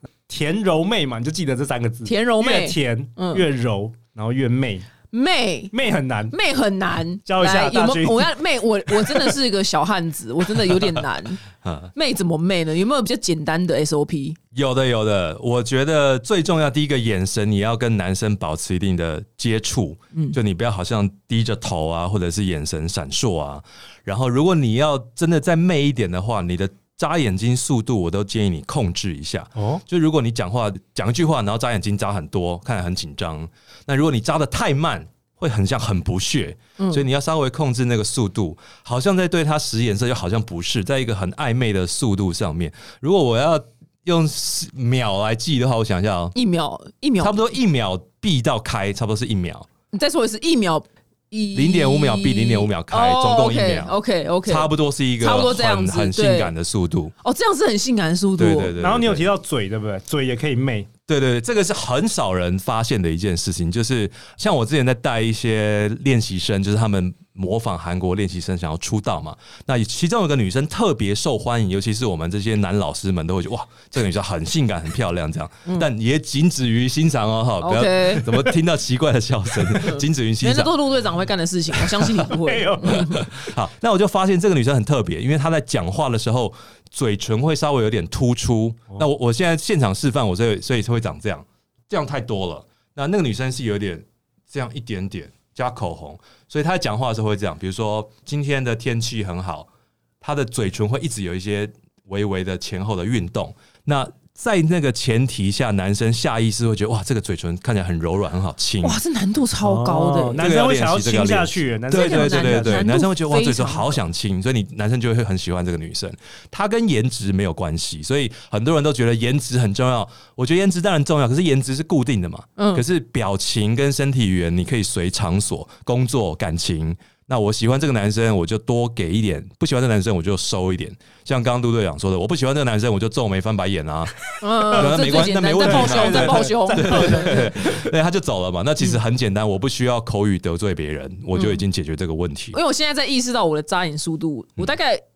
甜柔媚嘛，你就记得这三个字。甜柔越妹甜嗯越柔，然后越媚，妹媚很难。妹很 难，教一下来有大没军有？我要妹，我我真的是一个小汉子，我真的有点 难。嗯妹怎么妹呢？有没有比较简单的 SOP？有的，有的。我觉得最重要，第一个眼神，你要跟男生保持一定的接触，就你不要好像低着头啊，或者是眼神闪烁啊。然后，如果你要真的再媚一点的话，你的眨眼睛速度，我都建议你控制一下。哦，就如果你讲话讲一句话，然后眨眼睛眨很多，看起来很紧张。那如果你眨的太慢，会很像很不屑，嗯所以你要稍微控制那个速度，好像在对他使眼色，又好像不是，在一个很暧昧的速度上面。如果我要用秒来记的话，我想一下哦，一秒一秒，差不多一秒闭到开，差不多是一秒，你再说一次，一秒一0.5秒闭0.5秒开总共一秒 OK OK，差不多是一个差不多这样很子很性对感的速度。哦，这样是很性感的速度。哦对对对，然后你有对提到嘴，对不对？嘴也可以媚，对对对，这个是很少人发现的一件事情，就是像我之前在带一些练习生，就是他们模仿韩国练习生想要出道嘛，那其中有个女生特别受欢迎，尤其是我们这些男老师们都会觉得哇，这个女生很性感、很漂亮这样，但也仅止于欣赏哦，哈，不要 OK 怎么听到奇怪的笑声，仅止于欣原来这赏都。是陆队长会干的事情，我相信你 不哎会。呦，好，那我就发现这个女生很特别，因为她在讲话的时候，嘴唇会稍微有点突出。那我我现在现场示范，我所以所以会长这样，这样太多了。那那个女生是有点这样一点点加口红，所以她在讲话的时候会这样。比如说今天的天气很好，她的嘴唇会一直有一些微微的前后的运动。那在那个前提下，男生下意识会觉得哇，这个嘴唇看起来很柔软，很好亲。哇，这难度超高的、哦男生会想要这个要亲练习下去，男生对会想对要亲下去对对对，难度男生会觉得哇，非嘴唇常好想亲，所以你男生就会很喜欢这个女生。她跟颜值没有关系，所以很多人都觉得颜值很重要。我觉得颜值当然重要，可是颜值是固定的嘛。嗯可是表情跟身体语言，你可以随场所、工作、感情。那我喜欢这个男生，我就多给一点；不喜欢这个男生，我就收一点。像刚刚杜队长说的，我不喜欢这个男生，我就皱眉翻白眼啊， 嗯，那这没最关系简那单，没问再题抱嘛胸，再抱胸，对，他就走了嘛。那其嗯实很简单，我不需要口语得罪别人，我就已经解决这个问题因。为我现在在意识到我的扎眼速度，我大概